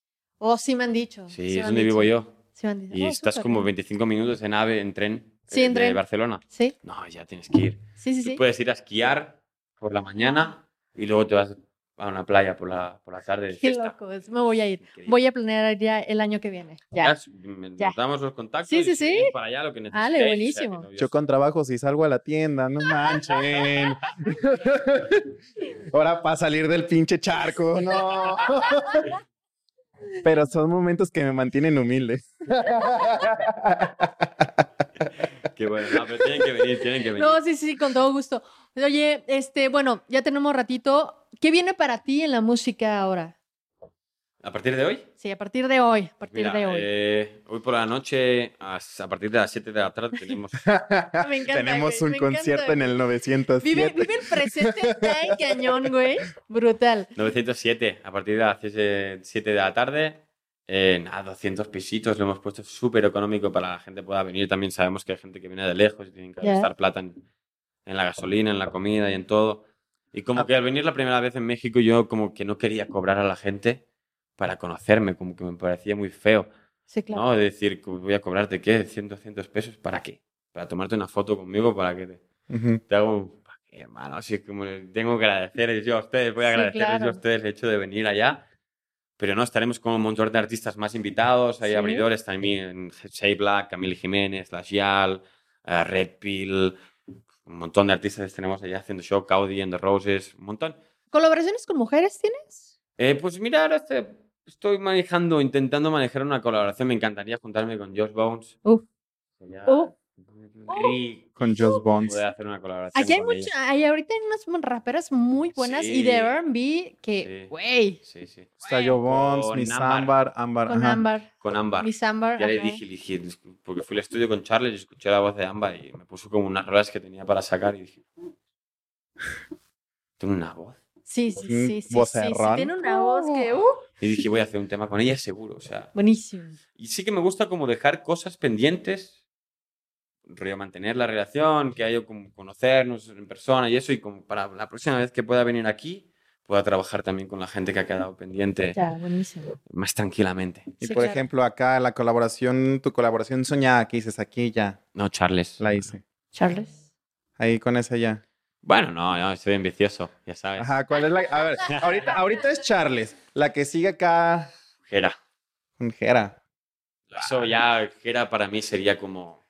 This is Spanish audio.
Oh, sí me han dicho. Sí, me es han donde dicho, vivo yo. sí me han dicho. Y Oh, estás súper como bien. 25 minutos en ave, en tren. Sí, eh, en de tren. Barcelona. Sí, No, ya tienes que ir. sí, sí. Tú sí. puedes ir a esquiar por la mañana y luego te vas a una playa por la, por la tarde. de Qué fiesta. loco, es- me voy a ir. Increíble. Voy a planear ya el año que viene. Ya, Ya. s- me- Ya. Nos damos los contactos. Sí, y sí, si sí. venís Para allá lo que necesitéis. Ale, o sea, buenísimo. que no- Yo con trabajo, si salgo a la tienda, no manchen. Ahora para salir del pinche charco, no. Pero son momentos que me mantienen humilde. Que bueno, no, pero tienen que venir, tienen que venir. No, sí, sí, con todo gusto. Oye, este, bueno, ya tenemos ratito. ¿Qué viene para ti en la música ahora? ¿A partir de hoy? Sí, a partir de hoy, a partir Mira, de hoy. eh, hoy por la noche, a, s- a partir de las 7 de la tarde, tenemos Ah, Me encanta, Tenemos güey, un me concierto encanta. en el Vive, 907. vive el presente tan cañón, güey. Brutal. 907, a partir de las 7 de la tarde. Eh, nada, 200 pisitos, lo hemos puesto súper económico para que la gente pueda venir. También sabemos que hay gente que viene de lejos y tienen que Ya. gastar plata en, en la gasolina, en la comida y en todo. Y como Ah. que al venir la primera vez en México yo como que no quería cobrar a la gente para conocerme, como que me parecía muy feo, Sí, claro. ¿no? De decir, "Co- voy a cobrarte, ¿qué? 100, 200 pesos, ¿para qué? Para tomarte una foto conmigo, para que te, Ujú. te hago un... ¿Para qué, hermano? Así es como le tengo que agradecerles yo a ustedes, voy a Sí, agradecerles yo claro. a ustedes el hecho de venir allá. Pero no, estaremos con un montón de artistas más invitados, hay Sí. abridores también, Shea Black, Camille Jiménez, La Gial, eh, Red Pill, un montón de artistas tenemos allá haciendo show, Caudi and the Roses, un montón. ¿Colaboraciones con mujeres tienes? Eh, pues mira, ahora este- estoy manejando, intentando manejar una colaboración. Me encantaría juntarme con Josh Bones. Uf. Sería Uf. rico Con Just Bones. poder hacer una colaboración. Allá hay, con mucho, ella. hay ahorita hay unas raperas muy buenas y de Sí. R&B Sí. que, güey, Sí, sí. Está Joe Bones, Con Miss Ámbar. Ámbar, Ámbar. con ajá. Ámbar, Con Ámbar. Miss Ámbar. Ya le ajá. dije, le dije, porque fui al estudio con Charles y escuché la voz de Ámbar y me puso como unas rolas que tenía para sacar y dije, tengo una voz. Sí, sí, un sí, sí, sí, sí, vocerrón. Tiene una voz que, uh, Y dije, voy a hacer un tema con ella seguro, o sea. buenísimo. Y sí que me gusta como dejar cosas pendientes, rollo mantener la relación, que haya como conocernos en persona y eso, y como para la próxima vez que pueda venir aquí, pueda trabajar también con la gente que ha quedado pendiente Ya, buenísimo. más tranquilamente. Y Sí, por claro. ejemplo, acá la colaboración, tu colaboración soñada que dices aquí ya No, Charles. la hice. Charles. Ahí con esa ya. Bueno, no, no, estoy ambicioso, ya sabes. Ajá, ¿cuál es la? A ver, ahorita, ahorita es Charles, la que sigue acá Jera. con Jera. Eso ya, Jera para mí sería como...